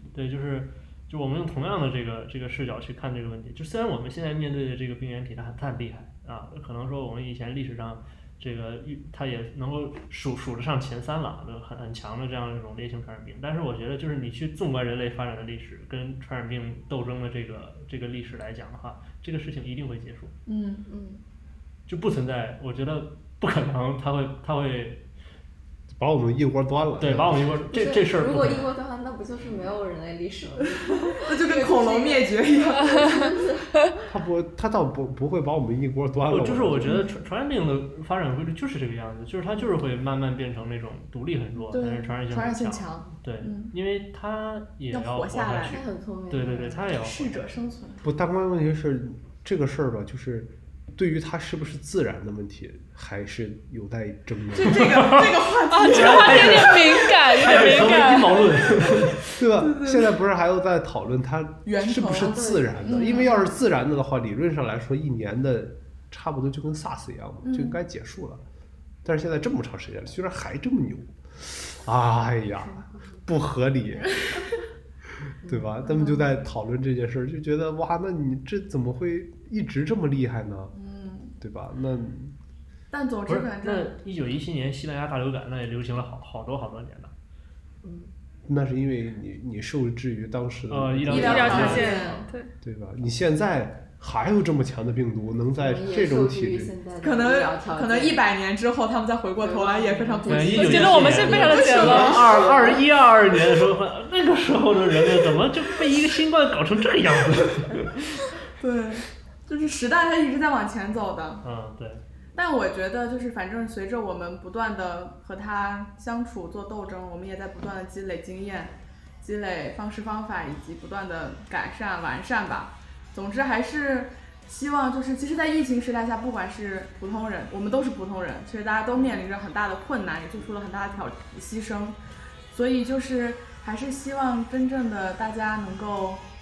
对，就是就我们用同样的这个这个视角去看这个问题。就虽然我们现在面对的这个病原体它很它很厉害啊，可能说我们以前历史上这个预它也能够数数得上前三了，就很很强的这样一种类型传染病。但是我觉得就是你去纵观人类发展的历史跟传染病斗争的这个这个历史来讲的话，这个事情一定会结束，嗯，嗯，就不存在，我觉得不可能它会它会把我们一锅端了，对把我们一块这这事儿如不果可一能。锅端了，那不就是没有人类历史了？那就跟恐龙灭绝一样。他不，他倒不不会把我们一锅端了。不就是我觉得传传染病的发展规律就是这个样子，就是它就是会慢慢变成那种独立很弱，但对，是传染性传染性很。 强，对嗯，因为它也要活活下来去他。很聪明。对对对，它也要活适下者生存。不，但关键问题是这个事儿吧，就是对于它是不是自然的问题，还是有待争这论，这个这个 话啊，题这个话题有点敏 感，来。有开始点成为敏阴感。谋论，对吧？现在不是还有在讨论它源头是不是自然嗯的？对因为要是自然的的话，理论上来说，一年的差不多就跟 SARS 一样嘛，嗯就应该结束了。但是现在这么长时间了，居然还这么牛，哎呀，不合 理。对吧？他们就在讨论这件事儿，就觉得哇，那你这怎么会一直这么厉害呢？嗯，对吧？那但总不之是反？正那一九一七年西班牙大流感，那也流行了好好多好多年了。那是因为你你受制于当时的呃，医疗医疗疗条条件件，对吧？你现在还有这么强的病毒能在我们也这受种制体于制，现在的可医疗能条件可能一百年之后，他们再回过头来也非常不对幸。一我九觉得我们是非常的简陋。二二一二二年的时候，那个时候的人们怎么就被一个新冠搞成这个样子？对，就是时代它一直在往前走的。嗯，对，但我觉得就是，反正随着我们不断的和他相处做斗争，我们也在不断的积累经验、积累方式方法，以及不断的改善完善吧。总之还是希望就是，其实，在疫情时代下，不管是普通人，我们都是普通人，其实大家都面临着很大的困难，也做出了很大的挑牺牲。所以就是还是希望真正的大家能够，